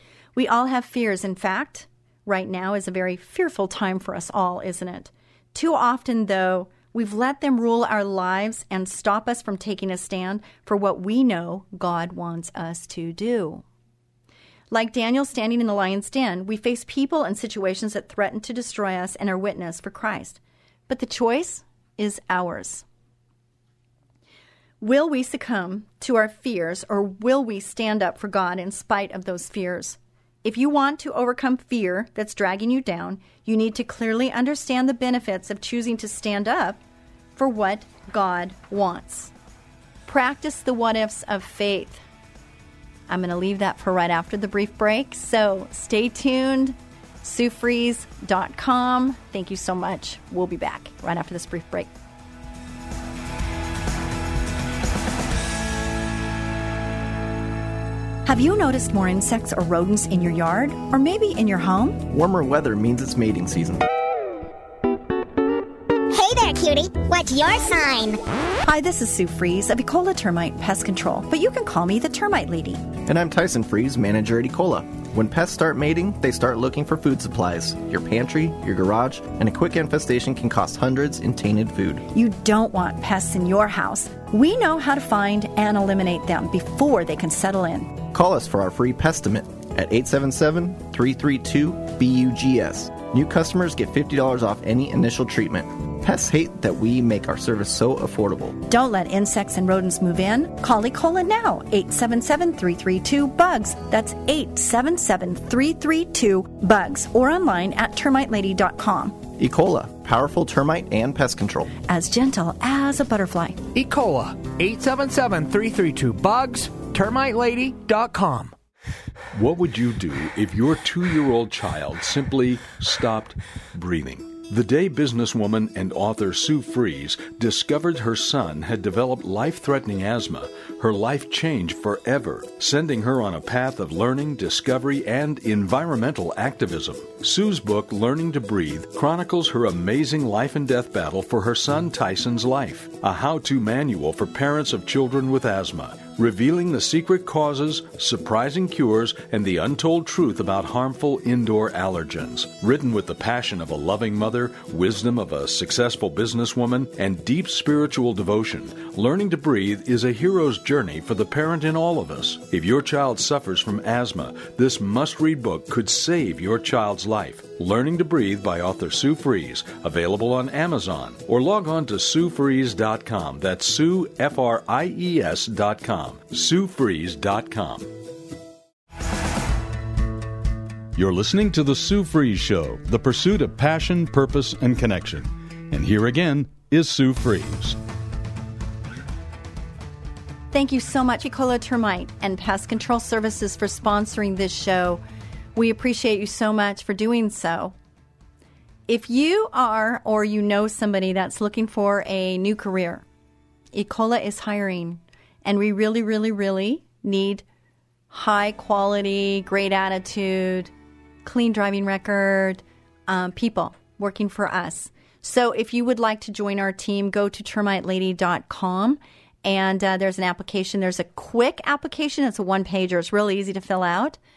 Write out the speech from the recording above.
We all have fears. In fact, right now is a very fearful time for us all, isn't it? Too often, though, we've let them rule our lives and stop us from taking a stand for what we know God wants us to do. Like Daniel standing in the lion's den, we face people and situations that threaten to destroy us and our witness for Christ. But the choice is ours. Will we succumb to our fears or will we stand up for God in spite of those fears? If you want to overcome fear that's dragging you down, you need to clearly understand the benefits of choosing to stand up for what God wants. Practice the what ifs of faith. I'm going to leave that for right after the brief break. So stay tuned. SueFries.com. Thank you so much. We'll be back right after this brief break. Have you noticed more insects or rodents in your yard? Or maybe in your home? Warmer weather means it's mating season. What's your sign? Hi, this is Sue Fries of Ecola Termite Pest Control, but you can call me the Termite Lady. And I'm Tyson Fries, manager at Ecola. When pests start mating, they start looking for food supplies. Your pantry, your garage, and a quick infestation can cost hundreds in tainted food. You don't want pests in your house. We know how to find and eliminate them before they can settle in. Call us for our free pestimate at 877 332 BUGS. New customers get $50 off any initial treatment. Pests hate that we make our service so affordable. Don't let insects and rodents move in. Call Ecola now, 877 332 BUGS. That's 877 332 BUGS or online at termitelady.com. Ecola, powerful termite and pest control. As gentle as a butterfly. Ecola, 877 332 BUGS, termitelady.com. What would you do if your two year old child simply stopped breathing? The day businesswoman and author Sue Fries discovered her son had developed life threatening asthma, her life changed forever, sending her on a path of learning, discovery, and environmental activism. Sue's book, Learning to Breathe, chronicles her amazing life and death battle for her son Tyson's life, a how to manual for parents of children with asthma revealing the secret causes, surprising cures, and the untold truth about harmful indoor allergens. Written with the passion of a loving mother, wisdom of a successful businesswoman, and deep spiritual devotion, Learning to Breathe is a hero's journey for the parent in all of us. If your child suffers from asthma, this must read book could save your child's life. Learning to Breathe by author Sue Fries, available on Amazon, or log on to SueFries.com. That's Sue, F R I E S.com. SueFries.com. You're listening to The Sue Fries Show, the pursuit of passion, purpose, and connection. And here again is Sue Fries. Thank you so much, Ecola Termite and Pest Control Services, for sponsoring this show. We appreciate you so much for doing so. If you are or you know somebody that's looking for a new career, Ecola is hiring, and we really, really, really need high quality, great attitude, clean driving record um, people working for us. So if you would like to join our team, go to termitelady.com and uh, there's an application. There's a quick application. It's a one pager. It's really easy to fill out.